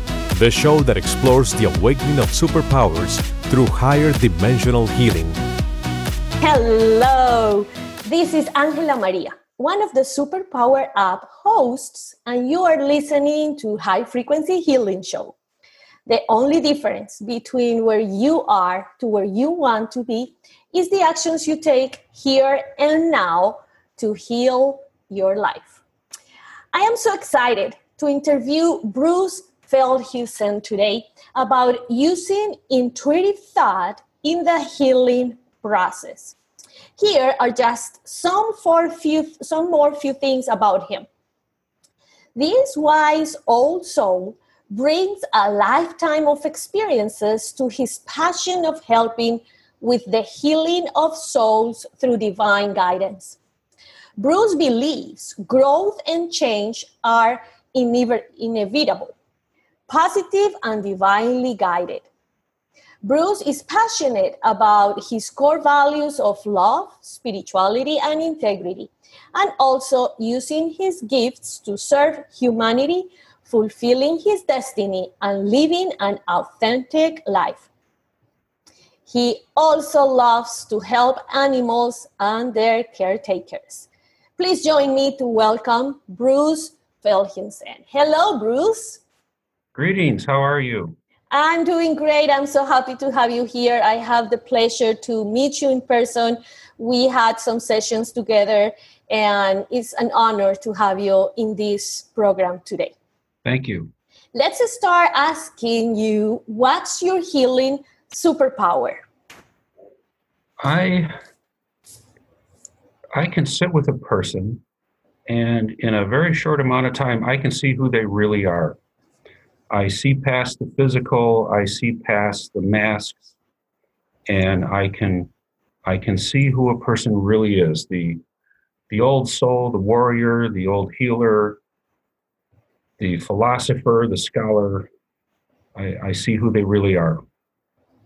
the show that explores the awakening of superpowers through higher dimensional healing. Hello, this is Angela Maria, one of the Superpower Up hosts, and you are listening to High Frequency Healing Show. The only difference between where you are to where you want to be is the actions you take here and now to heal your life. I am so excited to interview Bruce Feldhusen today about using intuitive thought in the healing process. Here are just some for few some more few things about him. This wise old soul brings a lifetime of experiences to his passion of helping with the healing of souls through divine guidance. Bruce believes growth and change are inevitable, positive, and divinely guided. Bruce is passionate about his core values of love, spirituality, and integrity, and also using his gifts to serve humanity, fulfilling his destiny, and living an authentic life. He also loves to help animals and their caretakers. Please join me to welcome Bruce Feldhusen. Hello, Bruce. Greetings. How are you? I'm doing great. I'm so happy to have you here. I have the pleasure to meet you in person. We had some sessions together, and it's an honor to have you in this program today. Thank you. Let's start asking you what's your healing superpower? I I can sit with a person and in a very short amount of time I can see who they really are. I see past the physical, I see past the masks, and I can I can see who a person really is. The the old soul, the warrior, the old healer, the philosopher, the scholar. I, I see who they really are.